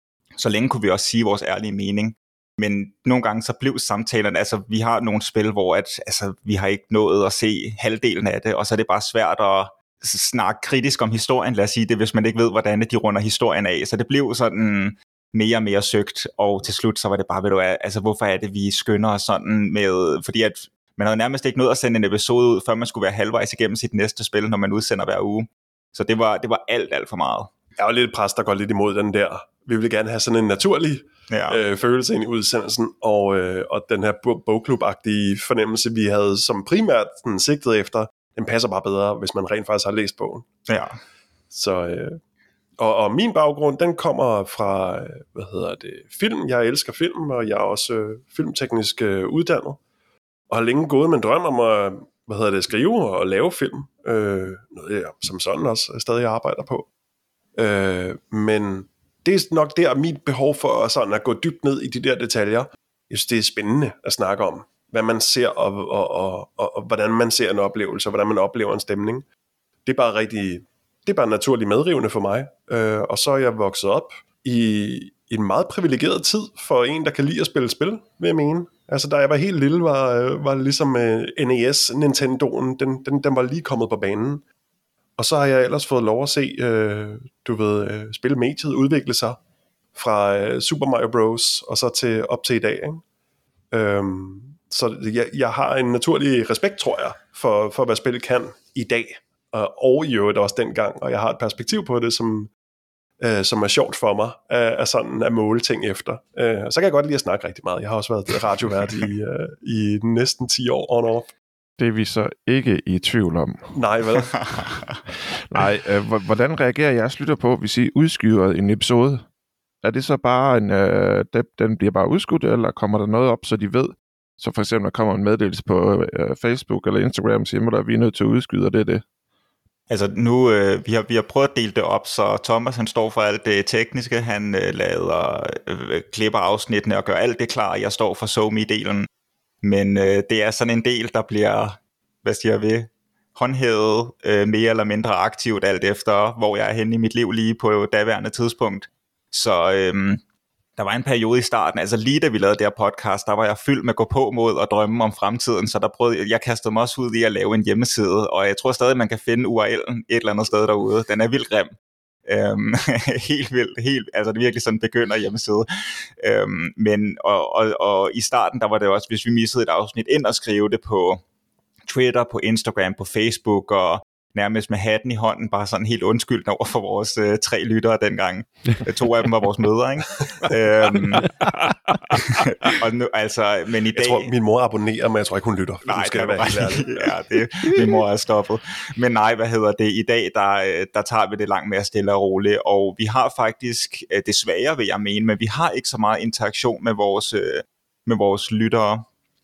så længe kunne vi også sige vores ærlige mening. Men nogle gange så blev samtalerne, altså vi har nogle spil, hvor at, altså, vi har ikke nået at se halvdelen af det, og så er det bare svært at snakke kritisk om historien, lad os sige det, hvis man ikke ved, hvordan de runder historien af. Så det blev sådan mere og mere søgt, og til slut så var det bare, ved du altså hvorfor er det, vi skynder os sådan med, fordi at man havde nærmest ikke nået at sende en episode ud, før man skulle være halvvejs igennem sit næste spil, når man udsender hver uge. Så det var, det var alt, alt for meget. Jeg var lidt pres, der går lidt imod den der. Vi ville gerne have sådan en naturlig ja. øh, følelse ind i udsendelsen, og, øh, og den her bogklub-agtige fornemmelse, vi havde som primært sådan, sigtet efter, den passer bare bedre, hvis man rent faktisk har læst bogen. Ja. Så, øh, og, og min baggrund, den kommer fra, øh, hvad hedder det, film. Jeg elsker film, og jeg er også øh, filmteknisk øh, uddannet. Og har længe gået med en drøm om at, hvad hedder det, skrive og lave film. Øh, noget jeg som sådan også stadig arbejder på. Øh, men det er nok der mit behov for sådan at gå dybt ned i de der detaljer. Jeg synes, det er spændende at snakke om, hvad man ser, og, og, og, og, og hvordan man ser en oplevelse, og hvordan man oplever en stemning. Det er bare rigtig, det er bare naturligt medrivende for mig. Øh, og så er jeg vokset op i, i en meget privilegeret tid for en, der kan lide at spille spil, vil jeg mene. Altså, da jeg var helt lille, var, øh, var ligesom øh, uh, NES, Nintendoen, den, den, den var lige kommet på banen. Og så har jeg ellers fået lov at se, øh, du ved, øh, spilmediet udvikle sig fra øh, Super Mario Bros. og så til op til i dag. Ikke? Øhm, så jeg, jeg har en naturlig respekt, tror jeg, for, for hvad spillet kan i dag, og, og i øvrigt også dengang, og jeg har et perspektiv på det, som, øh, som er sjovt for mig, at, at sådan at måle ting efter. Øh, så kan jeg godt lide at snakke rigtig meget. Jeg har også været radiovært i, øh, i næsten 10 år on off. Det er vi så ikke i tvivl om. Nej, vel? Nej, øh, hvordan reagerer jeres lytter på, hvis I udskyder en episode? Er det så bare en, øh, den bliver bare udskudt, eller kommer der noget op, så de ved? Så for eksempel, der kommer en meddelelse på øh, Facebook eller Instagram, og siger, at vi er nødt til at udskyde, og det er det. Altså nu, øh, vi, har, vi har prøvet at dele det op, så Thomas han står for alt det tekniske, han øh, lader, øh, klipper afsnittene og gør alt det klar, jeg står for SoMe-delen. Men øh, det er sådan en del, der bliver, hvad siger vi, håndhævet øh, mere eller mindre aktivt, alt efter hvor jeg er henne i mit liv lige på daværende tidspunkt. Så øh, der var en periode i starten, altså lige da vi lavede det her podcast, der var jeg fyldt med gå på mod og drømme om fremtiden, så der prøvede jeg, kastede mig også ud i at lave en hjemmeside, og jeg tror stadig, man kan finde URL'en et eller andet sted derude. Den er vildt grim. Øhm, helt vildt, helt, altså det er virkelig sådan begynder hjemmeside. Øhm, men, og, og, og i starten, der var det også, hvis vi missede et afsnit, ind og skrive det på Twitter, på Instagram, på Facebook, og nærmest med hatten i hånden, bare sådan helt undskyldende over for vores øh, tre lyttere dengang. to af dem var vores mødre, ikke? øhm, og nu, altså, men i jeg dag... tror, min mor abonnerer, men jeg tror ikke, hun lytter. Nej, skal det være ret. ja, det, min mor er stoppet. Men nej, hvad hedder det? I dag, der, øh, der tager vi det langt mere stille og roligt, og vi har faktisk, øh, desværre vil jeg mene, men vi har ikke så meget interaktion med vores, øh, med vores lyttere.